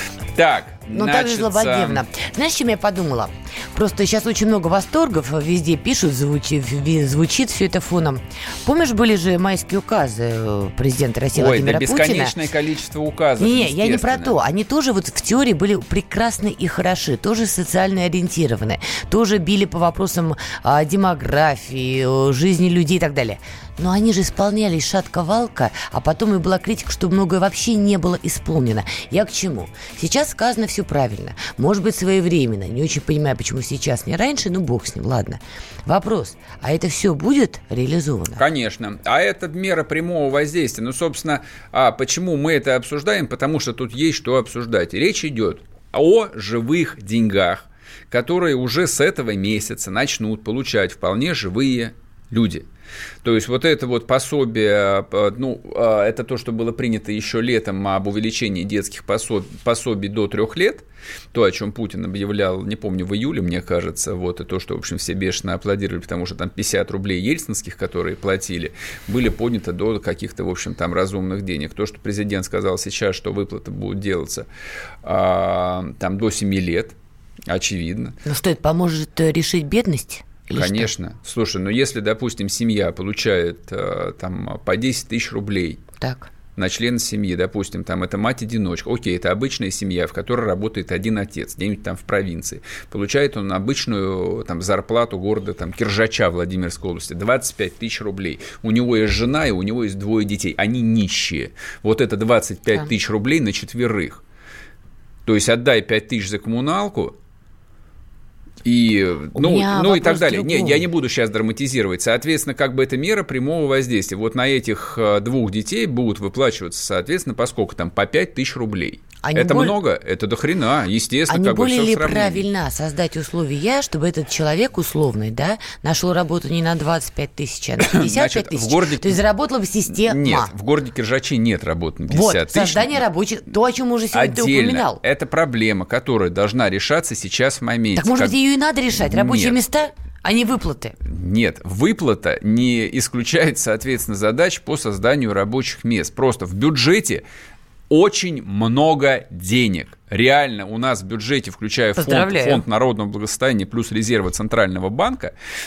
Так, Ну, так же значит, злободневно. Знаешь, чем я подумала? Просто сейчас очень много восторгов, везде пишут, звучи- ви- звучит все это фоном. Помнишь, были же майские указы э, президента России Ой, Владимира да Путина? бесконечное количество указов. Не, я не про то. Они тоже вот в теории были прекрасны и хороши, тоже социально ориентированы, тоже били по вопросам а, демографии, жизни людей и так далее. Но они же исполнялись шатко-валко, а потом и была критика, что многое вообще не было исполнено. Я к чему? Сейчас сказано все правильно. Может быть, своевременно. Не очень понимаю, почему сейчас, не раньше, ну бог с ним, ладно. Вопрос, а это все будет реализовано? Конечно. А это мера прямого воздействия. Ну, собственно, а почему мы это обсуждаем? Потому что тут есть что обсуждать. Речь идет о живых деньгах, которые уже с этого месяца начнут получать вполне живые люди. То есть вот это вот пособие, э, ну, э, это то, что было принято еще летом об увеличении детских пособ- пособий до трех лет, то, о чем Путин объявлял, не помню, в июле, мне кажется, вот, и то, что, в общем, все бешено аплодировали, потому что там 50 рублей ельцинских, которые платили, были подняты до каких-то, в общем, там разумных денег. То, что президент сказал сейчас, что выплаты будут делаться а, там до 7 лет, очевидно. Ну что, это поможет э, решить бедность? Или что? Конечно. Слушай, ну если, допустим, семья получает э, там по 10 тысяч рублей Так. на члена семьи, допустим, там это мать-одиночка, окей, это обычная семья, в которой работает один отец, где-нибудь там в провинции, получает он обычную там зарплату города там Киржача Владимирской области, 25 тысяч рублей. У него есть жена и у него есть двое детей, они нищие. Вот это 25 Да. тысяч рублей на четверых. То есть отдай 5 тысяч за коммуналку, и, У ну, ну и так далее. в Не, я не буду сейчас драматизировать. Соответственно, как бы это мера прямого воздействия. Вот на этих э, двух детей будут выплачиваться, соответственно, по сколько там? По 5 тысяч рублей. А это боль- много? Это до хрена, естественно, А не как бы более в ли правильно создать условия, чтобы этот человек условный, да, нашел работу не на 25 тысяч, а на 55 Значит, в тысяч? городе- То есть заработала бы система. Нет, в городе Киржачи нет работы на 50 Вот, тысяч. создание рабочих, то, о чем уже сегодня ты Отдельно. упоминал. Это проблема, которая должна решаться сейчас в моменте. Так может быть, ее и надо решать, рабочие Нет. места, а не выплаты. Нет, выплата не исключает, соответственно, задач по созданию рабочих мест. Просто в бюджете очень много денег. Реально у нас в бюджете, включая фонд, фонд народного благосостояния плюс резервы Центрального банка,